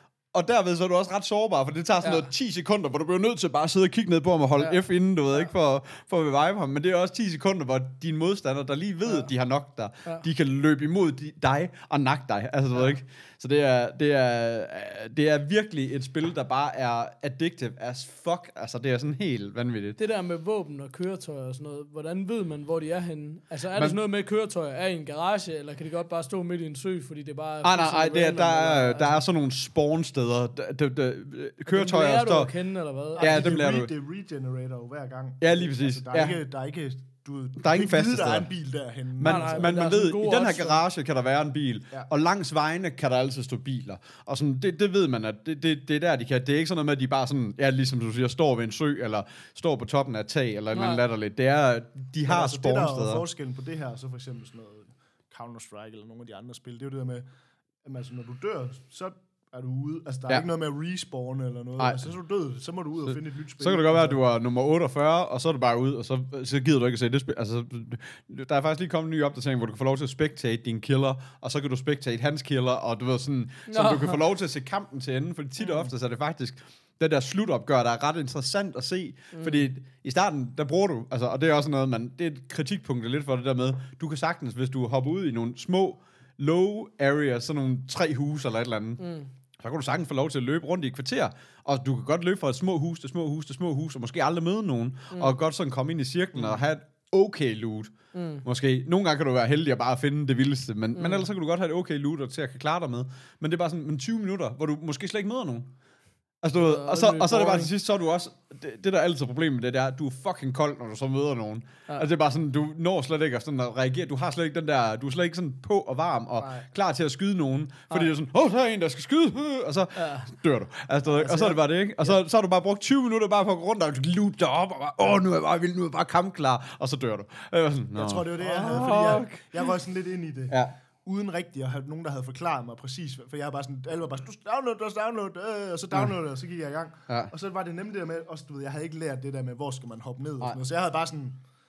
Og derved så er du også ret sårbar, for det tager sådan Ja. ja. noget 10 sekunder, hvor du bliver nødt til bare at sidde og kigge ned på ham og holde Ja. ja. F inden, du ved ikke, for, for at revive ham. Men det er også 10 sekunder, hvor dine modstandere, der lige ved, ja. at de har nok dig, Ja. ja. de kan løbe imod de, dig og nakke dig. Altså, du ja. ved ikke. Så det er, det, er, det er virkelig et spil, der bare er addictive as fuck. Altså, det er sådan helt vanvittigt. Det der med våben og køretøjer og sådan noget, hvordan ved man, hvor de er henne? Altså, er man, der Man- sådan noget med at køretøjer? Er i en garage, eller kan de godt bare stå midt i en sø, fordi det bare er... Ah, Nej, nej, nej, fuldstændig det er, random, der, er, eller- der er sådan nogle spawnsteder. Der, der, der, der, Dem køretøjer lærer du står... at kende, eller hvad? Ja, Altså, dem det, lærer re- du. det regenerater jo hver gang. Ja, lige præcis. Altså, der, er Ja. ikke, der er ikke... Du, ved, du Der er kan ingen ikke vide, faste Der er steder. en bil derhen. Man, Nej, nej, men man, der er man sådan ved, i gode den her odds for- garage kan der være en bil, Ja. ja. og langs vejene kan der altid stå biler. Og sådan, det, det ved man, at det, det, det er der, de kan. Det er ikke sådan noget med, at de bare sådan, ja, ligesom du siger, står ved en sø, eller står på toppen af et tag, eller Nej. noget latterligt. Det er, de har altså, det, der er spawnsteder. forskellen på det her, så for eksempel sådan noget Counter-Strike eller nogle af de andre spil, det er jo det der med, at altså, når du dør, så er du ude. Altså, der er Ja. ikke noget med at respawn eller noget. Nej. Altså, så er du død, så må du ud og finde et nyt spil. Så kan det godt være, at Altså, du er nummer 48, og så er du bare ud, og så, så gider du ikke at se det spil. Altså, der er faktisk lige kommet en ny opdatering, hvor du kan få lov til at spectate din killer, og så kan du spectate hans killer, og du ved sådan, så Nå. du kan få lov til at se kampen til enden, for tit og ofte så er det faktisk det der slutopgør, der er ret interessant at se, mm. fordi i starten, der bruger du, altså, og det er også noget, man, det er et kritikpunkt lidt for det der med, du kan sagtens, hvis du hopper ud i nogle små low areas, sådan nogle tre huse eller et eller andet, mm så kan du sagtens få lov til at løbe rundt i et kvarter, og du kan godt løbe fra et små hus til små hus til små hus, og måske aldrig møde nogen, mm. og godt sådan komme ind i cirklen og have et okay loot. Mm. Måske. Nogle gange kan du være heldig at bare finde det vildeste, men, mm. men ellers så kan du godt have et okay loot og til at kan klare dig med. Men det er bare sådan men 20 minutter, hvor du måske slet ikke møder nogen. Altså, du, ved, og, så, lidt og så er det bare boring. til sidst, så er du også, det, det der er altid problemet med det, det er, at du er fucking kold, når du så møder nogen. Ja. Altså det er bare sådan, du når slet ikke at, sådan at reagere, du har slet ikke den der, du er slet ikke sådan på og varm og Nej. Nej. klar til at skyde nogen, fordi det er sådan, åh, oh, der er en, der skal skyde, øh," og så dør du. Altså, altså, og så er det bare det, ikke? Og så, så har du bare brugt 20 minutter bare på at gå rundt og loot dig op, og bare, åh, oh, nu er jeg bare vild, nu er jeg bare kampklar, og så dør du. Og Jeg, var sådan, Jeg "Nå." tror, det var det, jeg havde, fordi jeg, jeg røg sådan lidt ind i det. Ja. Uden rigtig at have nogen, der havde forklaret mig præcis. For jeg var bare sådan, alle var bare sådan, du skal download, du skal download, øh, og så downloadede jeg, og så gik jeg i gang. Ja. Og så var det nemlig det der med, også, du ved, jeg havde ikke lært det der med, hvor skal man hoppe ned. Og sådan Nej. noget. Så jeg havde bare sådan,